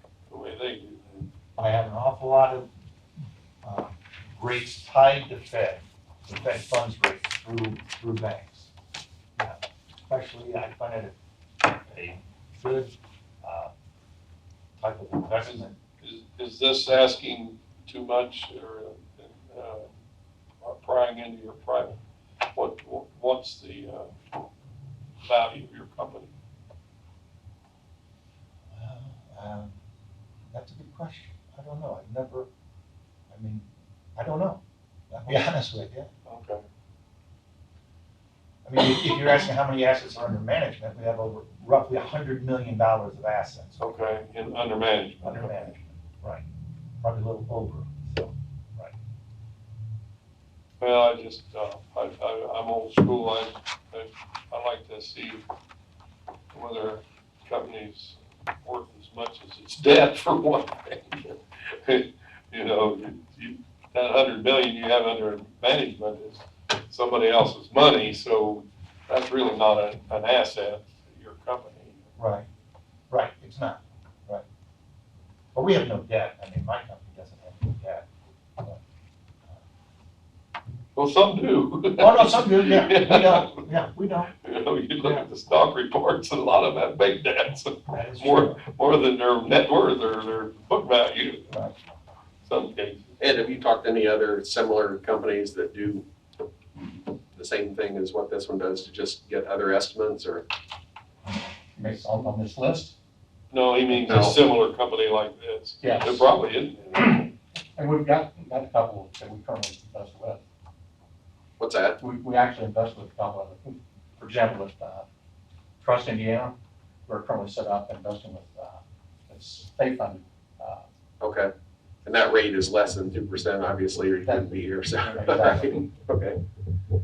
the way they do. I have an awful lot of uh, rates tied to Fed, the Fed funds rate through, through banks. Yeah, Especially, I find it a- a good uh, type of investment. Is, is this asking too much or, uh, or prying into your private? What, what's the, uh, value of your company? Um, That's a good question. I don't know. I've never, I mean, I don't know. I'll be honest with you. Okay. I mean, if if you're asking how many assets are under management, we have over roughly $100 million of assets. Okay, in, under management. Under management, right, probably a little over, so, right. Well, I just, uh, I, I, I'm old school, I, I, I like to see whether companies worth as much as its debt for one thing. You know, you- you, that hundred million you have under management is somebody else's money, so that's really not a, an asset to your company. Right, right, it's not, right. But we have no debt, I mean, my company doesn't have any debt. Oh, Well, some do. Oh, no, some do, yeah, we don't, yeah, we don't, You know, you look at the stock reports, and a lot of them have big debts. that is true. more, more than their net worth or their book value in Right. some cases. Ed, have you talked to any other similar companies that do the same thing as what this one does to just get other estimates or? Based on, on this list, No, he means No. a similar company like this. Yes. There probably isn't. And we've got, got a couple that we currently invest with. What's that? We, we actually invest with a couple of them. For example, with, uh, Trust Indiana, we're currently set up investing with, uh, it's state funded, uh, Okay. And that rate is less than two percent, obviously, or you wouldn't be here, so. Exactly. Okay.